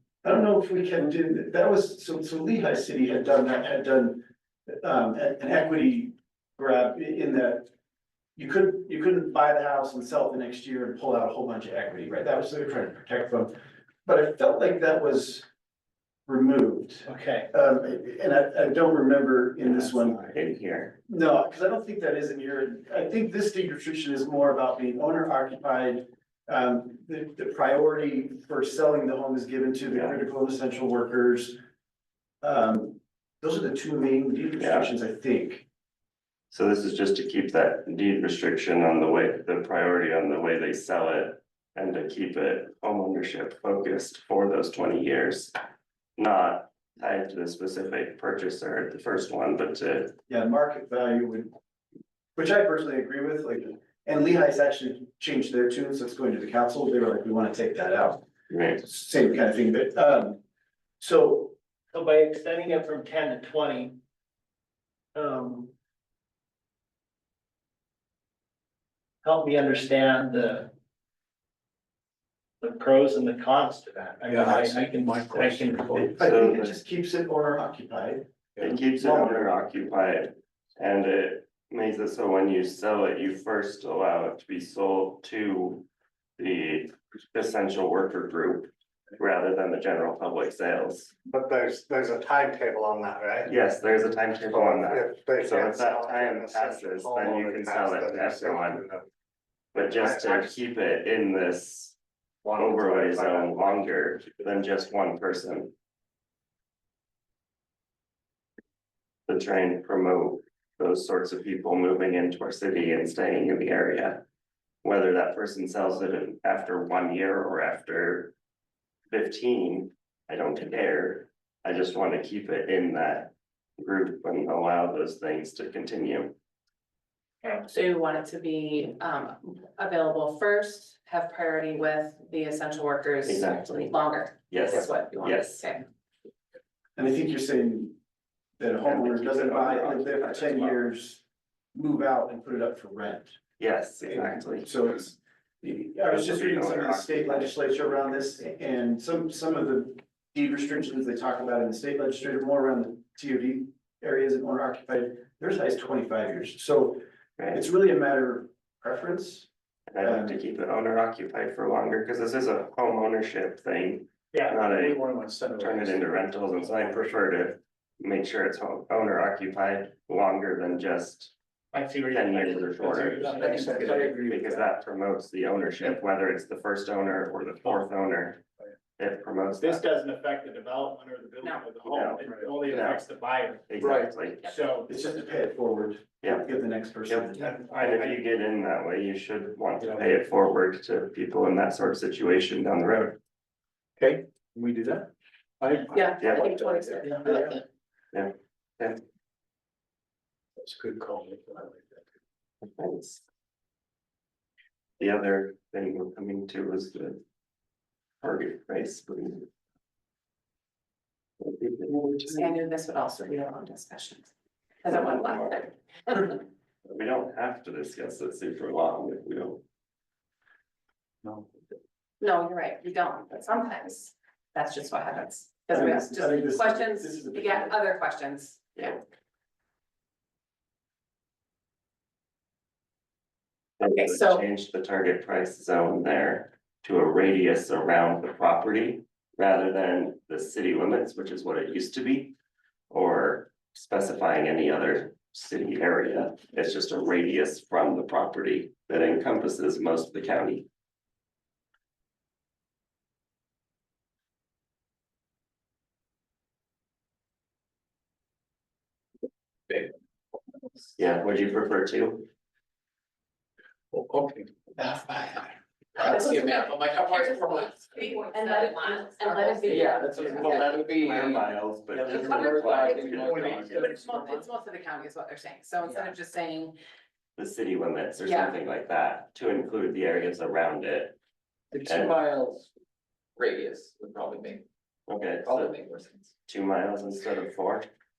I don't know if we can do, that. that was, so, so Lehigh City had done that, had done, um, an an equity grab i- in that. You couldn't, you couldn't buy the house and sell it the next year and pull out a whole bunch of equity, right? That was what they were trying to protect from. But I felt like that was removed. Okay, Um, and I, I don't remember in this one, In here. no, because I don't think that is in your, I think this deed restriction is more about being owner occupied. Um, the, the priority for selling the home is given to the Yeah. critical and essential workers. Um, those are the two main deed Yeah. restrictions, I think. So this is just to keep that deed restriction on the way, the priority on the way they sell it. And to keep it homeownership focused for those twenty years. Not tied to the specific purchaser, the first one, but to, Yeah, market value would, which I personally agree with, like, and Lehigh's actually changed their tune, so it's going to the council. They were like, we want to take that out. right, Same kind of thing, but, um, so so by extending it from ten to twenty. Um. Help me understand the. The pros and the cons to that. I mean, Yeah, I, that's I can, my I can. question. I think it just keeps it owner occupied. it keeps it owner occupied. And it makes it so when you sell it, you first allow it to be sold to the essential worker group. Rather than the general public sales. But there's, there's a timetable on that, right? Yes, there's a timetable on that. If they So can't if that sell it to time an essential passes, then you homeowner, can that's sell it the to decision everyone. of But just I- I to just- keep it in this one overlay to five. zone longer than just one person. To try and promote those sorts of people moving into our city and staying in the area. Whether that person sells it in- after one year or after fifteen, I don't care. I just want to keep it in that group and allow those things to continue. So you want it to be um available first, have priority with the essential workers. Exactly. Longer, is Yes, what you want to Yes. say. And I think you're saying that a homeowner doesn't buy, it, live there for ten years, move out and put it up for rent. yes, exactly. So it's, I was just reading some of the state legislature around this and some, some of the deed restrictions they talk about in the state legislature, more around the TOD areas and owner occupied, theirs is twenty-five years. So Right, it's really a matter of preference. and I'd like to keep it owner occupied for longer, because this is a home ownership thing, not a, turn it into rentals, and so I prefer to. Make sure it's home owner occupied longer than just I see where you're. ten years or shorter. That makes sense. I agree with Because that. that promotes the ownership, whether it's the first owner or the fourth owner. It promotes This that, doesn't affect the development or the building No. of the home, No. it only affects the buyer, exactly, so. It's just to pay it forward. Yeah. Give the next person. and if you get in that way, you should want to pay it forward to people in that sort of situation down the road. We do that? I. Yeah, Yeah. I think twenty six. Yeah. Yeah. That's a good call. I like that. Thanks. The other thing we're coming to is the target price. but- See, I knew this would also be a long discussion. Cause I want to laugh. We don't have to discuss it super long if we don't. No. No, you're right, you don't, but sometimes that's just what happens. Cause we I ask think- I think this- this is just questions, the you get beginning. other questions. Okay, so- Change the target price zone there to a radius around the property rather than the city limits, which is what it used to be. Or specifying any other city area, it's just a radius from the property that encompasses most of the county. Yeah, would you prefer to? Oh, Okay. This is- And let it, and let it be. Yeah, that's what- Well, that would be. Square miles, but. Yeah, but it's like- But it's most, it's most of the county is what they're saying, so instead of just saying, The city limits or Yeah. something like that, to include the areas around it. The two miles radius would probably make, Okay, probably so make more sense. two miles instead of four.